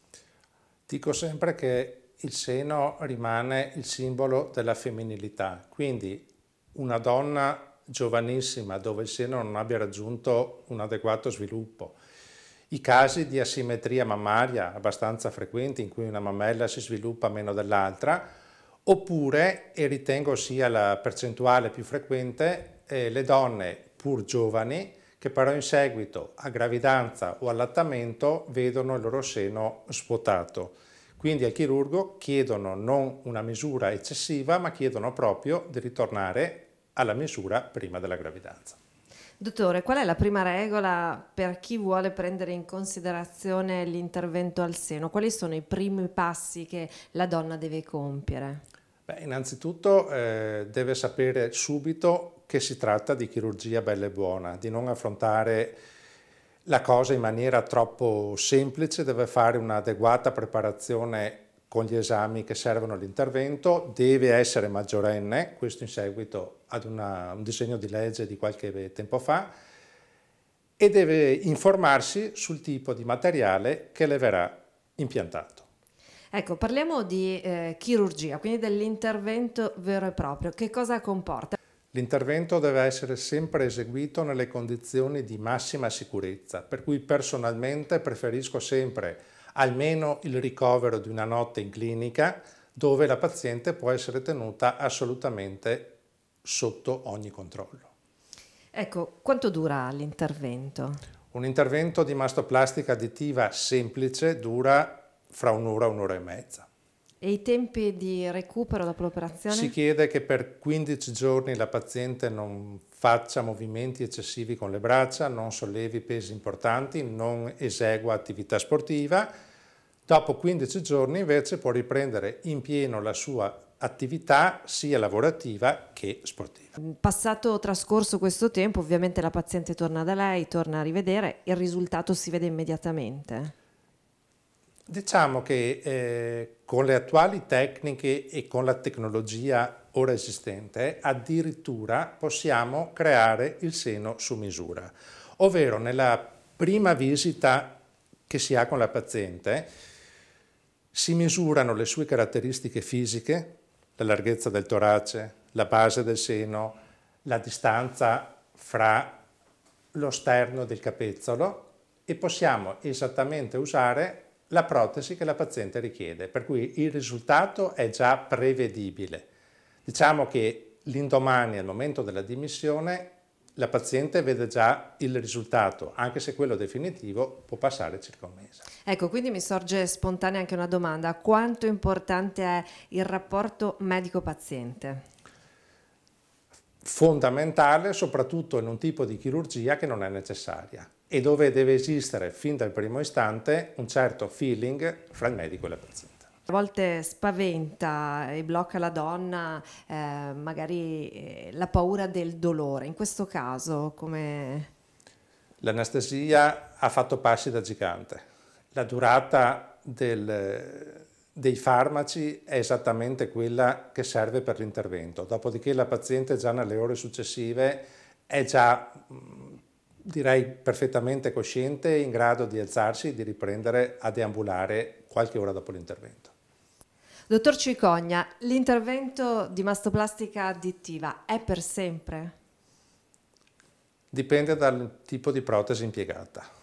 Dico sempre che il seno rimane il simbolo della femminilità, quindi una donna giovanissima dove il seno non abbia raggiunto un adeguato sviluppo, i casi di asimmetria mammaria abbastanza frequenti in cui una mammella si sviluppa meno dell'altra, oppure, e ritengo sia la percentuale più frequente, eh, le donne pur giovani che però in seguito a gravidanza o allattamento vedono il loro seno svuotato. Quindi al chirurgo chiedono non una misura eccessiva, ma chiedono proprio di ritornare alla misura prima della gravidanza. Dottore, qual è la prima regola per chi vuole prendere in considerazione l'intervento al seno? Quali sono i primi passi che la donna deve compiere? Beh, innanzitutto eh, deve sapere subito che si tratta di chirurgia bella e buona, di non affrontare la cosa in maniera troppo semplice, deve fare un'adeguata preparazione con gli esami che servono all'intervento, deve essere maggiorenne, questo in seguito ad una, un disegno di legge di qualche tempo fa, e deve informarsi sul tipo di materiale che le verrà impiantato. Ecco, parliamo di eh, chirurgia, quindi dell'intervento vero e proprio. Che cosa comporta? L'intervento deve essere sempre eseguito nelle condizioni di massima sicurezza, per cui personalmente preferisco sempre almeno il ricovero di una notte in clinica dove la paziente può essere tenuta assolutamente sotto ogni controllo. Ecco, quanto dura l'intervento? Un intervento di mastoplastica additiva semplice dura fra un'ora e un'ora e mezza. E i tempi di recupero dopo l'operazione? Si chiede che per 15 giorni la paziente non faccia movimenti eccessivi con le braccia, non sollevi pesi importanti, non esegua attività sportiva. Dopo 15 giorni invece può riprendere in pieno la sua attività sia lavorativa che sportiva. Passato trascorso questo tempo ovviamente la paziente torna da lei, torna a rivedere, il risultato si vede immediatamente. Diciamo che eh, con le attuali tecniche e con la tecnologia ora esistente addirittura possiamo creare il seno su misura, ovvero nella prima visita che si ha con la paziente si misurano le sue caratteristiche fisiche, la larghezza del torace, la base del seno, la distanza fra lo sterno del capezzolo e possiamo esattamente usare la protesi che la paziente richiede, per cui il risultato è già prevedibile. Diciamo che l'indomani, al momento della dimissione, la paziente vede già il risultato, anche se quello definitivo può passare circa un mese. Ecco, quindi mi sorge spontanea anche una domanda. Quanto importante è il rapporto medico-paziente? Fondamentale, soprattutto in un tipo di chirurgia che non è necessaria e dove deve esistere fin dal primo istante un certo feeling fra il medico e la paziente. A volte spaventa e blocca la donna eh, magari eh, la paura del dolore. In questo caso come... L'anestesia ha fatto passi da gigante. La durata del, dei farmaci è esattamente quella che serve per l'intervento. Dopodiché la paziente già nelle ore successive è già direi perfettamente cosciente e in grado di alzarsi e di riprendere a deambulare qualche ora dopo l'intervento. Dottor Cicogna, l'intervento di mastoplastica additiva è per sempre? Dipende dal tipo di protesi impiegata.